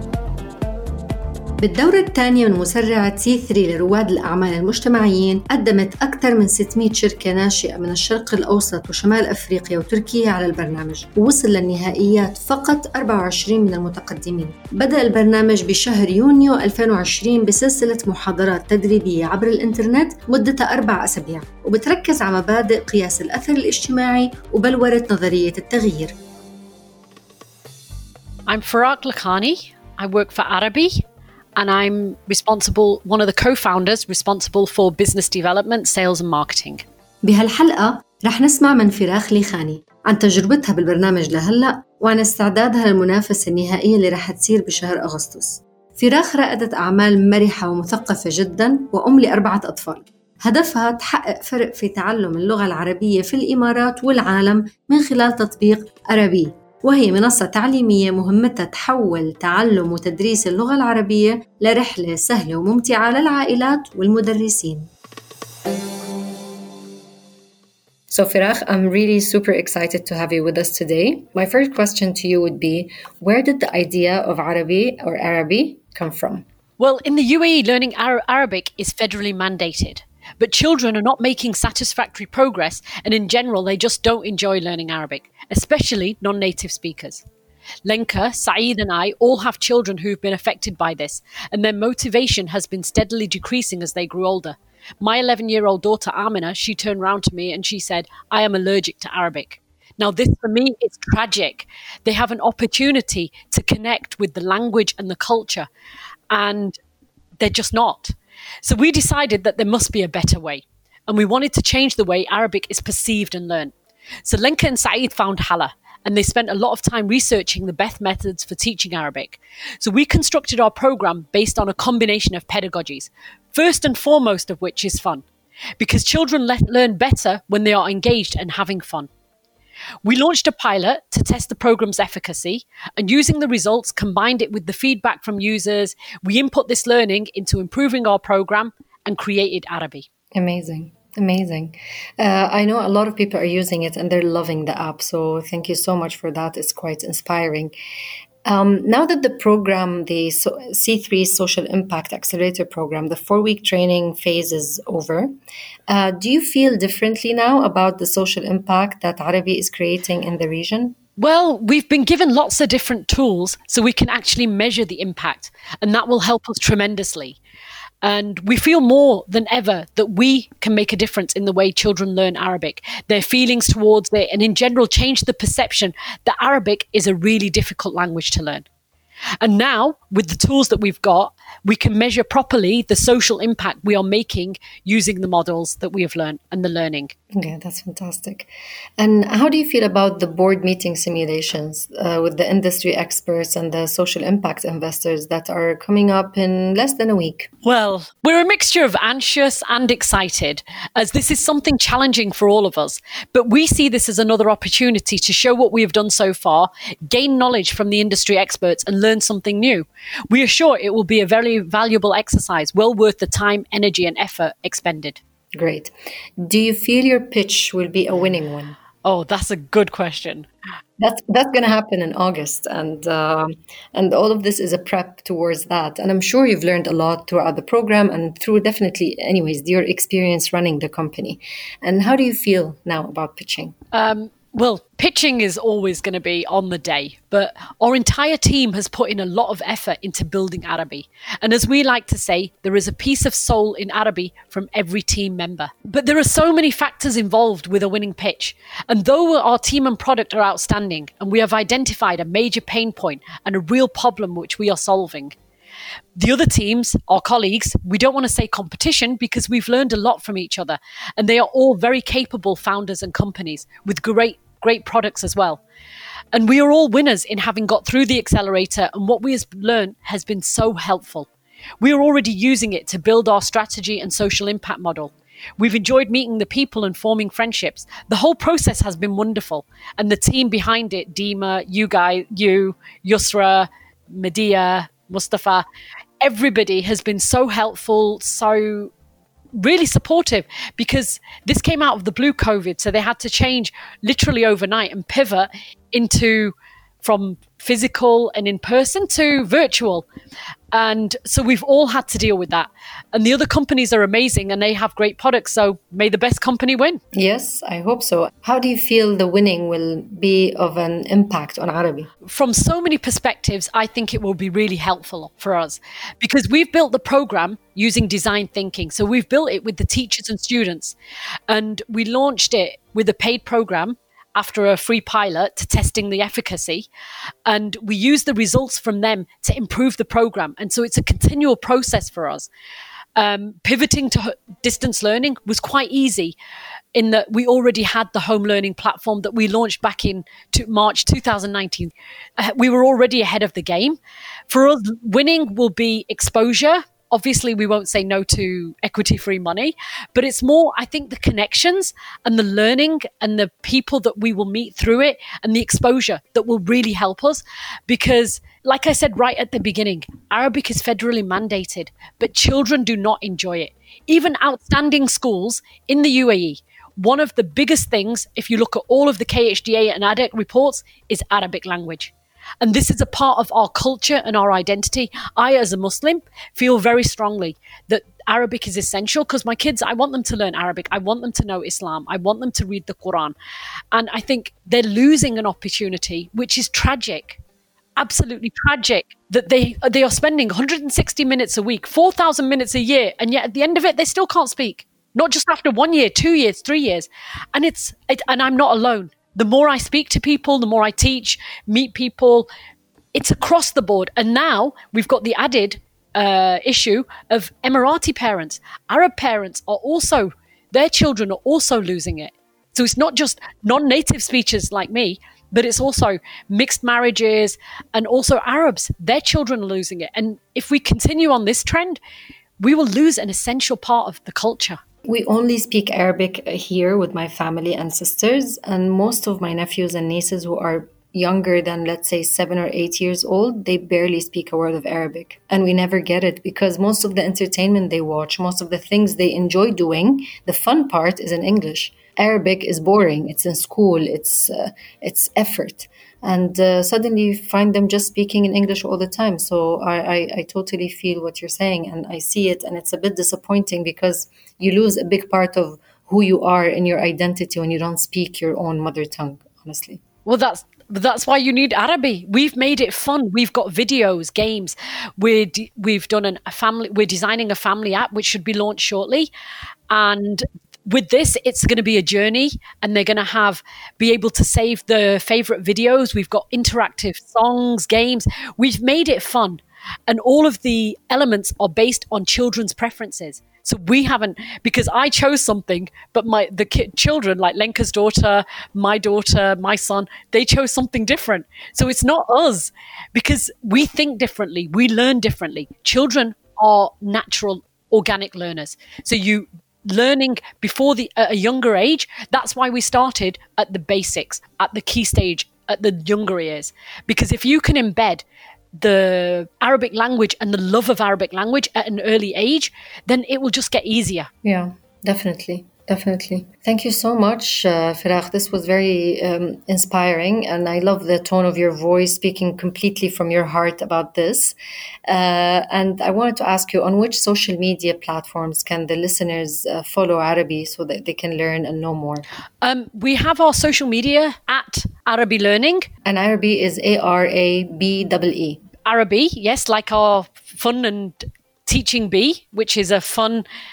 بالدورة الثانية من مسرعة سي 3 لرواد الأعمال المجتمعيين قدمت أكثر من 600 شركة ناشئة من الشرق الأوسط وشمال أفريقيا وتركيا على البرنامج ووصل للنهائيات فقط 24 من المتقدمين. بدأ البرنامج بشهر يونيو 2020 بسلسلة محاضرات تدريبية عبر الإنترنت مدتها أربع أسابيع وبتركز على مبادئ قياس الأثر الاجتماعي وبلورة نظرية التغيير. I'm Farak Lakhani. I work for Arabi, and I'm responsible, one of the co founders, responsible for business development, sales, and marketing. بهالحلقة رح نسمع من فراخ ليخاني عن تجربتها بالبرنامج لهلأ وعن استعدادها للمنافسة النهائية اللي رح تصير بشهر أغسطس. فراخ رائدة أعمال مرحة ومثقفة جدا وأم لأربعة أطفال. هدفها تحقق فرق في تعلم اللغة العربية في الإمارات والعالم من خلال تطبيق أرابي. وهي منصة تعليمية مهمتها تحول تعلم وتدريس اللغة العربية لرحلة سهلة وممتعة للعائلات والمدرسين So Firach, I'm really super excited to have you with us today. My first question to you would be, where did the idea of Arabi or Arabi come from? Well, in the UAE, learning Ar- Arabic is federally mandated. But children are not making satisfactory progress, and in general, they just don't enjoy learning Arabic, especially non native speakers. Lenka, Saeed, and I all have children who've been affected by this, and their motivation has been steadily decreasing as they grew older. My 11 year old daughter, Amina, she turned round to me and she said, I am allergic to Arabic. Now, this for me is tragic. They have an opportunity to connect with the language and the culture, and they're just not. So we decided that there must be a better way, and we wanted to change the way Arabic is perceived and learned. So Lenka and Saeed found Hala, and they spent a lot of time researching the best methods for teaching Arabic. So we constructed our program based on a combination of pedagogies, first and foremost of which is fun, because children le- learn better when they are engaged and having fun. We launched a pilot to test the program's efficacy, and using the results, combined it with the feedback from users, we input this learning into improving our program and created Arabee. Amazing. Amazing. Uh, I know a lot of people are using it and they're loving the app. So thank you so much for that. It's quite inspiring. Um, now that the program, the C3 Social Impact Accelerator program, the four week training phase is over, uh, do you feel differently now about the social impact that Arabee is creating in the region? Well, we've been given lots of different tools so we can actually measure the impact, and that will help us tremendously. And we feel more than ever that we can make a difference in the way children learn Arabic, their feelings towards it, and in general change the perception that Arabic is a really difficult language to learn. And now, with the tools that we've got, we can measure properly the social impact we are making using the models that we have learned and the learning. Okay, that's fantastic. And how do you feel about the board meeting simulations uh, with the industry experts and the social impact investors that are coming up in less than a week? Well, we're a mixture of anxious and excited, as this is something challenging for all of us. But we see this as another opportunity to show what we have done so far, gain knowledge from the industry experts, and learn something new. We are sure it will be a very valuable exercise, well worth the time, energy, and effort expended. Great. Do you feel your pitch will be a winning one? Oh, that's a good question. That's that's going to happen in August, and uh, and all of this is a prep towards that. And I'm sure you've learned a lot throughout the program and through definitely, anyways, your experience running the company. And how do you feel now about pitching? Um, well, pitching is always going to be on the day, but our entire team has put in a lot of effort into building Arabee. And as we like to say, there is a piece of soul in Arabee from every team member. But there are so many factors involved with a winning pitch. And though our team and product are outstanding, and we have identified a major pain point and a real problem which we are solving, the other teams, our colleagues, we don't want to say competition because we've learned a lot from each other. And they are all very capable founders and companies with great great products as well. And we are all winners in having got through the accelerator, and what we have learned has been so helpful. We are already using it to build our strategy and social impact model. We've enjoyed meeting the people and forming friendships. The whole process has been wonderful. And the team behind it, Dima, you guys, you, Yusra, Medea, Mustafa, everybody has been so helpful, so really supportive because this came out of the blue COVID. So they had to change literally overnight and pivot into from physical and in person to virtual. And so we've all had to deal with that. And the other companies are amazing and they have great products. So may the best company win. Yes, I hope so. How do you feel the winning will be of an impact on Arabee? From so many perspectives, I think it will be really helpful for us because we've built the program using design thinking. So we've built it with the teachers and students. And we launched it with a paid program after a free pilot testing the efficacy. And we use the results from them to improve the program. And so it's a continual process for us. Um, pivoting to distance learning was quite easy in that we already had the home learning platform that we launched back in March 2019. Uh, we were already ahead of the game. For us, winning will be exposure obviously we won't say no to equity free money but it's more i think the connections and the learning and the people that we will meet through it and the exposure that will really help us. Because like i said right at the beginning arabic is federally mandated but children do not enjoy it. Even outstanding schools in the uae one of the biggest things if you look at all of the KHDA and ADEC reports is arabic language and this is a part of our culture and our identity. I, as a Muslim, feel very strongly that Arabic is essential because my kids, I want them to learn Arabic. I want them to know Islam. I want them to read the Quran. And I think they're losing an opportunity, which is tragic. Absolutely tragic that they they are spending 160 minutes a week, 4,000 minutes a year, and yet at the end of it, they still can't speak. Not just after one year, two years, three years, and it's it, and I'm not alone the more I speak to people, the more I teach, meet people, it's across the board. And now we've got the added uh, issue of Emirati parents. Arab parents are also, their children are also losing it. So it's not just non native speakers like me, but it's also mixed marriages and also Arabs. Their children are losing it. And if we continue on this trend, we will lose an essential part of the culture. We only speak Arabic here with my family and sisters, and most of my nephews and nieces who are younger than let's say seven or eight years old, they barely speak a word of Arabic. And we never get it because most of the entertainment they watch, most of the things they enjoy doing, the fun part is in English. Arabic is boring. It's in school. It's uh, it's effort, and uh, suddenly you find them just speaking in English all the time. So I, I, I totally feel what you're saying, and I see it, and it's a bit disappointing because you lose a big part of who you are and your identity when you don't speak your own mother tongue. Honestly. Well, that's that's why you need Arabee. We've made it fun. We've got videos, games. We're we've done an, a family. We're designing a family app which should be launched shortly, and with this it's going to be a journey and they're going to have be able to save the favorite videos we've got interactive songs games we've made it fun and all of the elements are based on children's preferences so we haven't because I chose something, but my the kid, children like Lenka's daughter, my daughter, my son, they chose something different. So it's not us because we think differently, we learn differently. Children are natural organic learners. So you learning before the a younger age that's why we started at the basics at the key stage at the younger years. Because if you can embed the arabic language and the love of arabic language at an early age then it will just get easier. Yeah definitely Definitely. Thank you so much, uh, Firaq. This was very um, inspiring, and I love the tone of your voice, speaking completely from your heart about this. Uh, and I wanted to ask you on which social media platforms can the listeners uh, follow Arabee so that they can learn and know more? Um, we have our social media at Arabee Learning. And Arabee is A R A B E E. Arabee, yes, like our fun and teaching bee, which is a fun,